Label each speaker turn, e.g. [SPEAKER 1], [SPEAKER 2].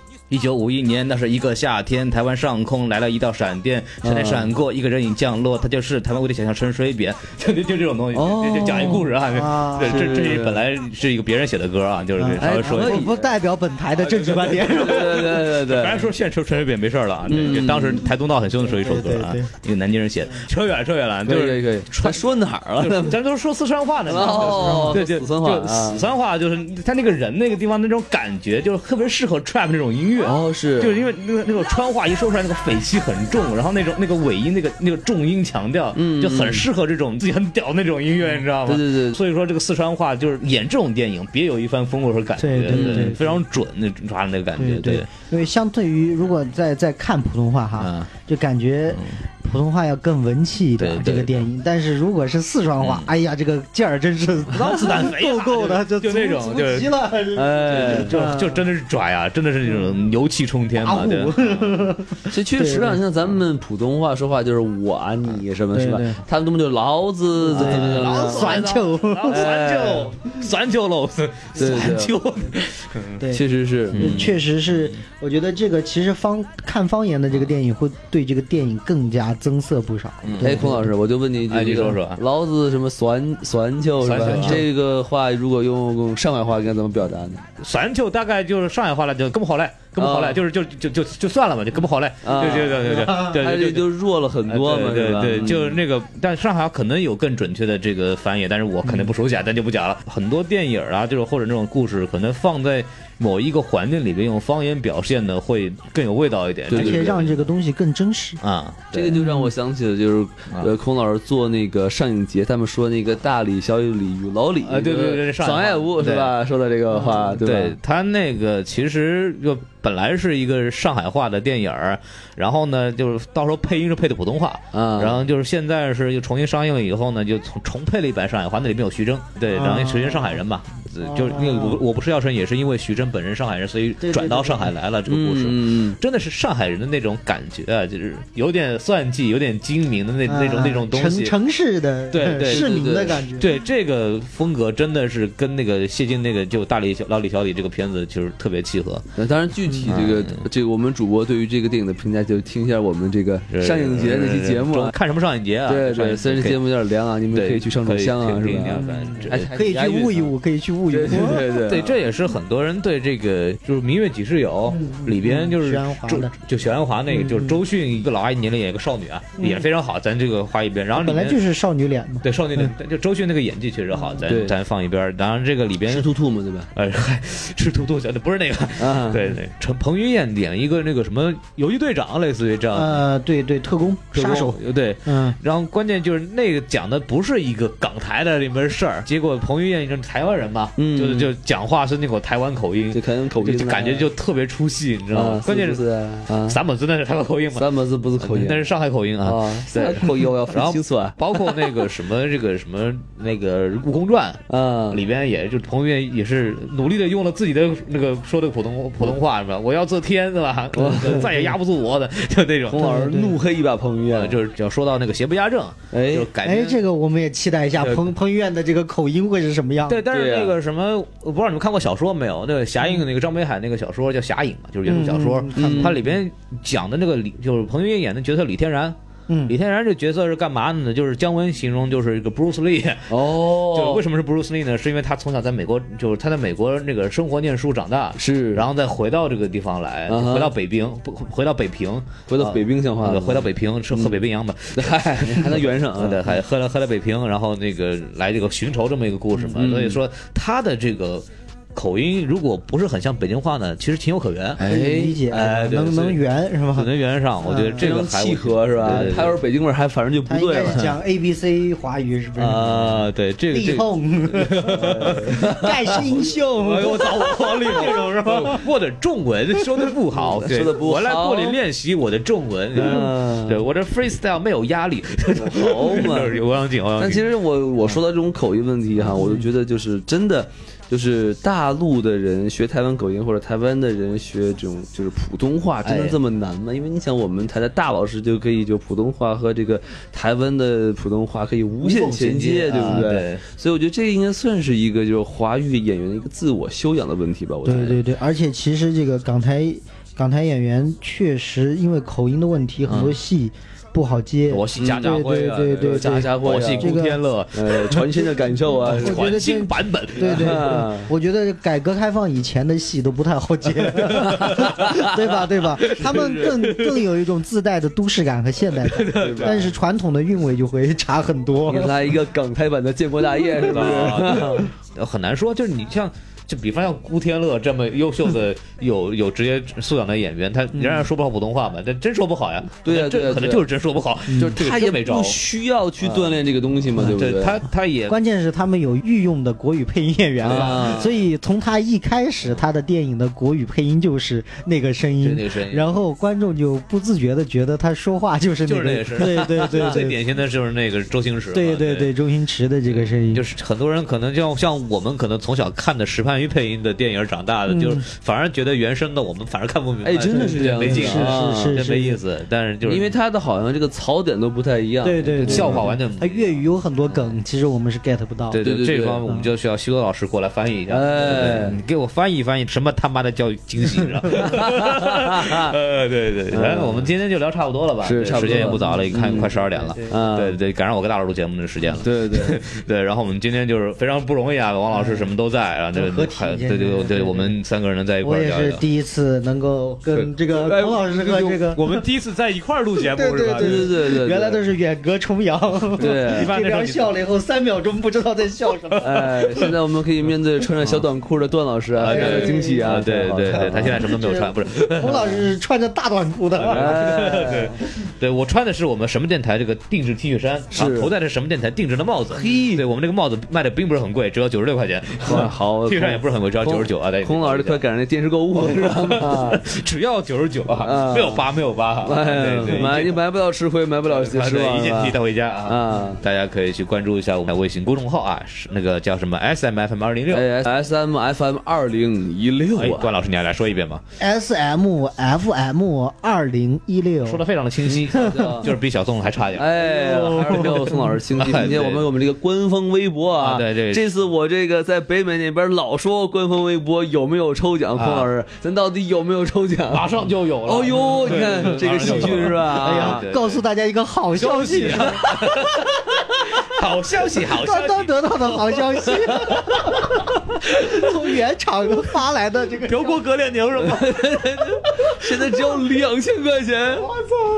[SPEAKER 1] 一九五一年，那是一个夏天，台湾上空来了一道闪电，闪电闪过，一个人影降落，他就是台湾无敌小象陈水扁， 就就就这种东西，
[SPEAKER 2] 哦
[SPEAKER 1] 就就讲一故事啊
[SPEAKER 3] 啊。
[SPEAKER 1] 对，这
[SPEAKER 2] 是
[SPEAKER 1] 这
[SPEAKER 2] 是
[SPEAKER 1] 本来是一个别人写的歌啊，就是
[SPEAKER 3] 嗯
[SPEAKER 1] 稍微
[SPEAKER 2] 哎
[SPEAKER 1] 说一
[SPEAKER 2] 可
[SPEAKER 1] 下
[SPEAKER 2] 以。
[SPEAKER 3] 我不代表本台的政治观点。
[SPEAKER 2] 对对对对
[SPEAKER 1] 本来
[SPEAKER 2] 对，
[SPEAKER 1] 说现在陈陈水扁没事儿了啊，
[SPEAKER 2] 嗯
[SPEAKER 1] 这这当时台东闹很凶的时候一首歌啊
[SPEAKER 3] 对对对，
[SPEAKER 1] 一个南京人写的，扯远扯远了，
[SPEAKER 2] 可
[SPEAKER 1] 就
[SPEAKER 2] 以可
[SPEAKER 1] 是
[SPEAKER 2] 以可以。他说哪儿了
[SPEAKER 1] 就
[SPEAKER 2] 呢？
[SPEAKER 1] 咱都说四川话呢，
[SPEAKER 2] 哦
[SPEAKER 1] 对对，
[SPEAKER 2] 四川话
[SPEAKER 1] 就
[SPEAKER 2] 啊
[SPEAKER 1] 四川话就是他那个人那个地方那种感觉，就是特别适合 trap 那种音乐。
[SPEAKER 2] 哦，是，
[SPEAKER 1] 就是因为那个那个川话一说出来，那个匪气很重，然后那种那个尾音那个那个重音强调，
[SPEAKER 2] 嗯
[SPEAKER 1] 就很适合这种自己很屌那种音乐，你知道吗？
[SPEAKER 2] 对对对
[SPEAKER 1] 所以说这个四川话就是演这种电影，别有一番风味和感觉，
[SPEAKER 3] 对对对
[SPEAKER 1] 非常准，那抓那个感觉，
[SPEAKER 3] 对对，因为相对于如果再再看普通话哈，
[SPEAKER 1] 啊，
[SPEAKER 3] 就感觉普通话要更文气一点
[SPEAKER 1] 对对
[SPEAKER 3] 这个电影，但是如果是四川话，哎呀，这个劲儿真是
[SPEAKER 1] 老子胆肥啊
[SPEAKER 3] 够够的，
[SPEAKER 1] 就就那种
[SPEAKER 3] 足足
[SPEAKER 1] 就是
[SPEAKER 3] 极了，
[SPEAKER 2] 哎，
[SPEAKER 1] 就就真的是拽啊，真的是那种牛气冲天嘛，
[SPEAKER 3] 打
[SPEAKER 1] 对
[SPEAKER 3] 虎。
[SPEAKER 2] 其实确实啊，像咱们普通话说话就是我啊你什么是吧
[SPEAKER 3] 对对？哎
[SPEAKER 2] 他们他们就老子怎么怎么怎
[SPEAKER 1] 老
[SPEAKER 2] 么
[SPEAKER 1] 子
[SPEAKER 3] 酸球，
[SPEAKER 1] 然后三舅，三舅喽，
[SPEAKER 2] 对对
[SPEAKER 1] 三舅，
[SPEAKER 3] 对，
[SPEAKER 2] 确实是，
[SPEAKER 3] 嗯确实是，我觉得这个其实方看方言的这个电影会对这个电影更加增色不少。
[SPEAKER 1] 嗯
[SPEAKER 2] 哎，孔老师，我就问你一句，
[SPEAKER 1] 哎你
[SPEAKER 2] 这个
[SPEAKER 1] 说说啊
[SPEAKER 2] 老子什么酸酸球是吧
[SPEAKER 1] 酸？球
[SPEAKER 2] 这个话如果用用上海话应该怎么表达呢？
[SPEAKER 1] 三舅大概就是上海话了，就根本好嘞，根本好嘞，
[SPEAKER 2] 啊
[SPEAKER 1] 就是就就就就算了吧，就根本好嘞，
[SPEAKER 2] 啊
[SPEAKER 1] 对对对对对
[SPEAKER 2] 它
[SPEAKER 1] 对
[SPEAKER 2] 就
[SPEAKER 1] 对对。
[SPEAKER 2] 就弱了很多嘛，
[SPEAKER 1] 对
[SPEAKER 2] 是吧
[SPEAKER 1] 对对，
[SPEAKER 2] 嗯
[SPEAKER 1] 就是那个，但上海可能有更准确的这个翻译，但是我可能不熟悉啊，咱就不讲了。很多电影啊，就是或者那种故事，可能放在某一个环境里边用方言表现的会更有味道一点，
[SPEAKER 2] 对
[SPEAKER 3] 而
[SPEAKER 1] 这
[SPEAKER 3] 且
[SPEAKER 1] 个
[SPEAKER 3] 让这个东西更真实。
[SPEAKER 1] 啊，
[SPEAKER 2] 这个就让我想起了，就是
[SPEAKER 1] 嗯
[SPEAKER 2] 呃，孔老师做那个上影节，他们说那个大理、小李与老李，
[SPEAKER 1] 啊对对对对上海
[SPEAKER 2] 上海
[SPEAKER 1] 话
[SPEAKER 2] 屋是吧？说的这个话，对吧？
[SPEAKER 1] 他那个其实就本来是一个上海话的电影儿，然后呢，就是到时候配音是配的普通话。
[SPEAKER 2] 啊，
[SPEAKER 3] 嗯
[SPEAKER 1] 然后就是现在是又重新上映了以后呢，就重重配了一版上海话，那里面有徐峥，对，
[SPEAKER 3] 啊哦
[SPEAKER 1] 然后徐峥上海人嘛，呃就是那个我我不是药神，也是因为徐峥本人上海人，所以
[SPEAKER 3] 对对
[SPEAKER 1] 转到
[SPEAKER 3] 对
[SPEAKER 1] 上海来了这个故事。
[SPEAKER 2] 嗯，嗯
[SPEAKER 1] 真的是上海人的那种感觉啊，就是有点算计，有点精明的那那种那种东西，
[SPEAKER 3] 啊城城市的
[SPEAKER 1] 对对
[SPEAKER 3] 市民的
[SPEAKER 2] 对对
[SPEAKER 3] 感觉，
[SPEAKER 1] 对这个风格真的是跟那个谢晋那个就大理小老李小李这个片子就是特别契合。
[SPEAKER 2] 嗯当然具体这个
[SPEAKER 1] 嗯
[SPEAKER 2] 这个我们主播对于这个电影的评价，就听一下我们这个上影节那期节目啊。
[SPEAKER 1] 呃看什么上影节啊？
[SPEAKER 2] 对对，虽
[SPEAKER 1] 上
[SPEAKER 2] 然
[SPEAKER 1] 影
[SPEAKER 2] 这节目有点凉啊，你们
[SPEAKER 1] 对
[SPEAKER 2] 可以去上种香啊，
[SPEAKER 1] 可
[SPEAKER 2] 是
[SPEAKER 1] 以
[SPEAKER 2] 吧？
[SPEAKER 1] 可以
[SPEAKER 2] 哎
[SPEAKER 1] 哎
[SPEAKER 2] 还
[SPEAKER 3] 可以去
[SPEAKER 2] 押韵啊
[SPEAKER 3] 悟一悟，可以去悟一
[SPEAKER 2] 对对
[SPEAKER 3] 悟。
[SPEAKER 2] 对
[SPEAKER 1] 对，
[SPEAKER 2] 对，
[SPEAKER 1] 这也是很多人对这个就是《明月几时有》
[SPEAKER 3] 嗯
[SPEAKER 1] 里边就是
[SPEAKER 3] 许鞍华
[SPEAKER 1] 周
[SPEAKER 3] 的
[SPEAKER 1] 就许鞍
[SPEAKER 3] 嗯
[SPEAKER 1] 华那个，就是周迅一个老阿姨年龄演一个少女啊，演得非常好，咱这个画一边。然后里
[SPEAKER 3] 本来
[SPEAKER 1] 面
[SPEAKER 3] 就是嗯少女脸嘛，
[SPEAKER 1] 对少女那就周迅那个演技确实好，咱
[SPEAKER 2] 对
[SPEAKER 1] 咱放一边。当然这个里边哎
[SPEAKER 2] 是兔兔嘛，对吧？
[SPEAKER 1] 呃，嗨，吃兔兔小的不是那个，
[SPEAKER 2] 啊，
[SPEAKER 1] 对对，陈彭于晏演一个那个什么游击队长，类似于这样的
[SPEAKER 3] 呃，对对，特工
[SPEAKER 1] 啊特
[SPEAKER 3] 杀
[SPEAKER 1] 工
[SPEAKER 3] 手，，
[SPEAKER 1] 对。
[SPEAKER 3] 嗯，
[SPEAKER 1] 然后关键就是那个讲的不是一个港台的那门事儿，结果彭于晏就是台湾人嘛，
[SPEAKER 2] 嗯
[SPEAKER 1] 就是就讲话是那口台湾口音
[SPEAKER 2] 就，可能口
[SPEAKER 1] 就
[SPEAKER 2] 音
[SPEAKER 1] 就感觉就特别出戏，你知道
[SPEAKER 2] 啊，
[SPEAKER 1] 吗？关键是
[SPEAKER 2] 是啊，
[SPEAKER 1] 萨姆斯那是台湾口音嘛，
[SPEAKER 2] 三本字不是口音，
[SPEAKER 1] 那是上海口音啊。
[SPEAKER 2] 啊，
[SPEAKER 1] 对
[SPEAKER 2] 口音我要
[SPEAKER 1] 然后
[SPEAKER 2] 分清楚啊，
[SPEAKER 1] 包括那个什么，这个什么，那个《悟空传》
[SPEAKER 2] 啊，
[SPEAKER 1] 里边也就彭于晏也是努力的用了自己的那个说的普通普通话是吧？我要做天是吧？再也压不住我的， 就那
[SPEAKER 2] 孔
[SPEAKER 1] 种。
[SPEAKER 2] 老师
[SPEAKER 3] 对对对
[SPEAKER 2] 怒黑一把彭于
[SPEAKER 1] 呃
[SPEAKER 2] 晏，
[SPEAKER 1] 就是只要说到那个邪不压正，
[SPEAKER 2] 哎
[SPEAKER 1] 就是改
[SPEAKER 3] 哎，
[SPEAKER 1] 编。
[SPEAKER 3] 这个我们也期待一下
[SPEAKER 1] 对
[SPEAKER 3] 彭彭于晏的这个口音会是什么样。
[SPEAKER 1] 对，但是
[SPEAKER 2] 对啊
[SPEAKER 1] 那个什么，我不知道你们看过小说没有？那个侠影，那个张北海那个小说叫《侠影》嘛，就是原著小说
[SPEAKER 3] 嗯嗯。
[SPEAKER 2] 嗯
[SPEAKER 1] 它里边讲的那个李，就是彭于晏演的角色李天然。
[SPEAKER 3] 嗯
[SPEAKER 1] 李天然这角色是干嘛的呢？就是姜文形容就是一个 Bruce Lee，就是
[SPEAKER 2] 哦
[SPEAKER 1] 为，什么是 Bruce Lee 呢？是因为他从小在美国，就是他在美国那个生活念书长大，
[SPEAKER 2] 是，
[SPEAKER 1] 然
[SPEAKER 2] 后
[SPEAKER 1] 后再回到这个地方来，
[SPEAKER 2] 啊哈
[SPEAKER 1] 回到北平，不回到北平，
[SPEAKER 2] 回到北冰像话嗯
[SPEAKER 1] 呃
[SPEAKER 2] 了，
[SPEAKER 1] 回到北平是喝北冰洋 吧？
[SPEAKER 2] 嗨，还能圆上
[SPEAKER 1] 啊，
[SPEAKER 2] 啊，
[SPEAKER 1] 对，还喝了喝了北平，然后那个来这个寻仇这么一个故事嘛，
[SPEAKER 2] 嗯
[SPEAKER 1] 所以说他的这个口音如果不是很像北京话呢，其实情有可原，
[SPEAKER 2] 哎
[SPEAKER 3] 可以理解，
[SPEAKER 1] 哎对
[SPEAKER 3] 能
[SPEAKER 1] 所以
[SPEAKER 3] 能圆是吧
[SPEAKER 1] 可？能原上，我觉得
[SPEAKER 3] 嗯
[SPEAKER 1] 这
[SPEAKER 2] 非
[SPEAKER 1] 个
[SPEAKER 2] 常
[SPEAKER 1] 还
[SPEAKER 2] 契合是吧
[SPEAKER 1] 对对？对
[SPEAKER 2] 他要是北京味儿，还反正就
[SPEAKER 3] 他
[SPEAKER 2] 不
[SPEAKER 3] 应
[SPEAKER 2] 对
[SPEAKER 3] 该是
[SPEAKER 2] 了
[SPEAKER 3] 讲 A B C 华语是不是？
[SPEAKER 1] 啊，对这个这
[SPEAKER 3] 力
[SPEAKER 1] 个。
[SPEAKER 3] 宏，盖世英
[SPEAKER 1] 哎
[SPEAKER 3] 雄，
[SPEAKER 1] 呦我操！我厉害这种是吧？我的中文说的不好，对
[SPEAKER 2] 说得不好
[SPEAKER 1] 我来过里练习我的中文，
[SPEAKER 2] 嗯
[SPEAKER 1] 对我的 freestyle 没有压力，
[SPEAKER 2] 好嘛
[SPEAKER 1] 就是欧阳靖，欧阳靖。
[SPEAKER 2] 但其实我我说到这种口音问题
[SPEAKER 1] 嗯
[SPEAKER 2] 哈，我就觉得就是真的，就是大陆的人学台湾口音或者台湾的人学这种就是普通话，真的
[SPEAKER 1] 哎
[SPEAKER 2] 这么难吗？因为你想，我们台的大老师就可以就普通话和这个台湾的普通话可以无
[SPEAKER 1] 无
[SPEAKER 2] 限衔接，
[SPEAKER 1] 缝衔接
[SPEAKER 2] 对
[SPEAKER 1] 啊
[SPEAKER 2] 不
[SPEAKER 1] 对？
[SPEAKER 2] 所以我觉得这应该算是一个就是华语演员的一个自我修养的问题吧，我觉
[SPEAKER 3] 对
[SPEAKER 2] 得。
[SPEAKER 3] 对对，而且其实这个港台港台演员确实因为口音的问题，很多戏不好接。
[SPEAKER 1] 我嗯系家家辉啊，
[SPEAKER 3] 嗯对对对对
[SPEAKER 1] 家家辉啊，
[SPEAKER 2] 我
[SPEAKER 1] 我
[SPEAKER 2] 系
[SPEAKER 1] 系
[SPEAKER 3] 这个
[SPEAKER 1] 古天乐，
[SPEAKER 2] 呃，传心的感 受啊，
[SPEAKER 3] 我觉得
[SPEAKER 1] 全新
[SPEAKER 3] 这
[SPEAKER 1] 版本，
[SPEAKER 3] 对 对
[SPEAKER 2] 啊
[SPEAKER 3] 对，我觉得改革开放以前的戏都不 太好接，对吧？对吧？他们更更有一种自带的都市感和现 代感，但是传统的韵味就会差很多
[SPEAKER 2] 你。来一个港台版的建国大业是 吧？
[SPEAKER 1] 呃 很难说。就是你像，就比方像古天乐这么优秀 的、有有职业素养的演员，他仍然说不好普通话嘛，但真说不好呀。
[SPEAKER 2] 嗯对呀
[SPEAKER 1] 这
[SPEAKER 2] 对呀
[SPEAKER 1] 可能
[SPEAKER 2] 对呀
[SPEAKER 1] 就是真说不好，就
[SPEAKER 2] 就是他也
[SPEAKER 1] 没招
[SPEAKER 2] 不。需要去锻炼这个东西嘛，对不
[SPEAKER 1] 对
[SPEAKER 2] 对？
[SPEAKER 1] 他，他也
[SPEAKER 3] 关键是他们有御用的国语配音演员
[SPEAKER 2] 啊
[SPEAKER 3] 了，所以从他一开始，他的电影的国语配音就是那个声音
[SPEAKER 1] 就那个声音，
[SPEAKER 3] 然后观众就不自觉的觉得他说话就是
[SPEAKER 1] 就是那
[SPEAKER 3] 那
[SPEAKER 1] 个
[SPEAKER 3] 个，
[SPEAKER 1] 声
[SPEAKER 3] 对
[SPEAKER 1] 音
[SPEAKER 3] 对对对
[SPEAKER 1] 最典型的就是那个周星驰嘛，
[SPEAKER 3] 对对
[SPEAKER 1] 对
[SPEAKER 3] 对，。周星驰的这个声音
[SPEAKER 1] 就，是很多人可能像像我们可能从小看的石斑鱼配音的电影长大的，就是反而觉得原声的我们反而看不明白，
[SPEAKER 2] 嗯哎真的是这样
[SPEAKER 1] 没劲，
[SPEAKER 2] 是
[SPEAKER 1] 啊
[SPEAKER 3] 是是
[SPEAKER 1] 真
[SPEAKER 3] 是
[SPEAKER 1] 没意思。但是就是
[SPEAKER 2] 因为他的好像这个槽点都不太一样。
[SPEAKER 3] 对对对，
[SPEAKER 1] 笑话完全
[SPEAKER 3] 他粤语有很多梗，其实我们是 get 不到。
[SPEAKER 1] 对
[SPEAKER 2] 对对
[SPEAKER 1] 这方面我们就需要修老师过来翻译一下。
[SPEAKER 2] 哎
[SPEAKER 1] 对你给我翻译翻译，什么他妈的叫惊喜？是吧呃，对对，对反正我们今天就聊差不多了吧？
[SPEAKER 2] 是
[SPEAKER 1] 对
[SPEAKER 2] 差不多
[SPEAKER 1] 时间也不早了，
[SPEAKER 2] 了
[SPEAKER 1] 一看
[SPEAKER 2] 嗯
[SPEAKER 1] 快十二点了。
[SPEAKER 2] 啊，
[SPEAKER 1] 对对，赶上我跟大佬录节目的时间了。
[SPEAKER 2] 对 对，
[SPEAKER 1] 对，然后我们今天就是非常不容易啊，王老师什么都在啊，对
[SPEAKER 3] 合
[SPEAKER 1] 对
[SPEAKER 3] 体
[SPEAKER 1] 对对对对，我们三个人能在一
[SPEAKER 3] 我
[SPEAKER 1] 块儿
[SPEAKER 3] 也
[SPEAKER 1] 聊一
[SPEAKER 3] 是
[SPEAKER 1] 聊。
[SPEAKER 3] 第一次能够跟这个
[SPEAKER 1] 哎
[SPEAKER 3] 孔老师和这个，
[SPEAKER 1] 我们第一次在一块儿录节目
[SPEAKER 3] 对
[SPEAKER 1] 是吧？
[SPEAKER 2] 对对对对，
[SPEAKER 3] 原来都是远隔重洋，
[SPEAKER 2] 对
[SPEAKER 1] 一般
[SPEAKER 3] 这
[SPEAKER 1] 的时候
[SPEAKER 3] 边笑了以后三秒钟不知道在笑 什么。
[SPEAKER 2] 哎，现在我们可以面对穿着小短裤的段老师啊，
[SPEAKER 1] 啊
[SPEAKER 2] 非常有惊喜啊！
[SPEAKER 1] 啊，对对对，他现在什么都没有穿，不是。
[SPEAKER 3] 孔老师是穿着大短裤 的，
[SPEAKER 2] 哎，
[SPEAKER 1] 对我穿的是我们什么电台这个定制 T 恤衫，
[SPEAKER 2] 是
[SPEAKER 1] 啊，头戴的是什么电台定制的帽子。
[SPEAKER 2] 嘿
[SPEAKER 1] 对我们这个帽子卖的并不是很贵，只要九十六块钱。
[SPEAKER 2] 哇 好
[SPEAKER 1] T 恤衫也不是很贵，只要九十九啊。大家
[SPEAKER 2] 孔老师快赶上那电视购物了，是 吧？
[SPEAKER 1] 只要九十九啊，
[SPEAKER 2] 啊
[SPEAKER 1] 没有八，没有八啊。
[SPEAKER 2] 哎
[SPEAKER 1] 对，对，
[SPEAKER 2] 买
[SPEAKER 1] 一
[SPEAKER 2] 买不到吃亏，买不了失
[SPEAKER 1] 件对一
[SPEAKER 2] 望
[SPEAKER 1] 件 T 带
[SPEAKER 2] 啊！
[SPEAKER 1] 回家啊。
[SPEAKER 2] 啊，
[SPEAKER 1] 大家可以去关注一下我们的微信公众号啊，是那个叫什么 S M F M 二零六。
[SPEAKER 2] 哎，S M F M 二零一六
[SPEAKER 1] 哎，
[SPEAKER 2] 啊，
[SPEAKER 1] 关老师，你要来说一遍吧，
[SPEAKER 3] S M F M 二零一六，
[SPEAKER 1] 说的非常的清晰， 就是比小宋还差一点。
[SPEAKER 2] 哎，还是叫宋老师清晰。
[SPEAKER 1] 哎
[SPEAKER 2] 今天我们
[SPEAKER 1] 对
[SPEAKER 2] 有我们这个官方微博
[SPEAKER 1] 啊
[SPEAKER 2] 啊，
[SPEAKER 1] 对对
[SPEAKER 2] 这次我这个在北美那边老说官方微博有没有抽奖，
[SPEAKER 1] 啊
[SPEAKER 2] 宋老师，咱到底有没有抽奖？
[SPEAKER 1] 马上就有了。
[SPEAKER 2] 哦呦，你
[SPEAKER 1] 对
[SPEAKER 2] 看这个喜讯是？吧？
[SPEAKER 1] 哎呀
[SPEAKER 2] 哎呀，
[SPEAKER 1] 对对
[SPEAKER 3] 告诉大家一个好消息，
[SPEAKER 1] 好消息，好消
[SPEAKER 3] 刚刚
[SPEAKER 1] 息！
[SPEAKER 3] 得到的好消息，从原厂发来的这个
[SPEAKER 1] 刘国格列宁是吗？
[SPEAKER 2] 现在只要两千块钱。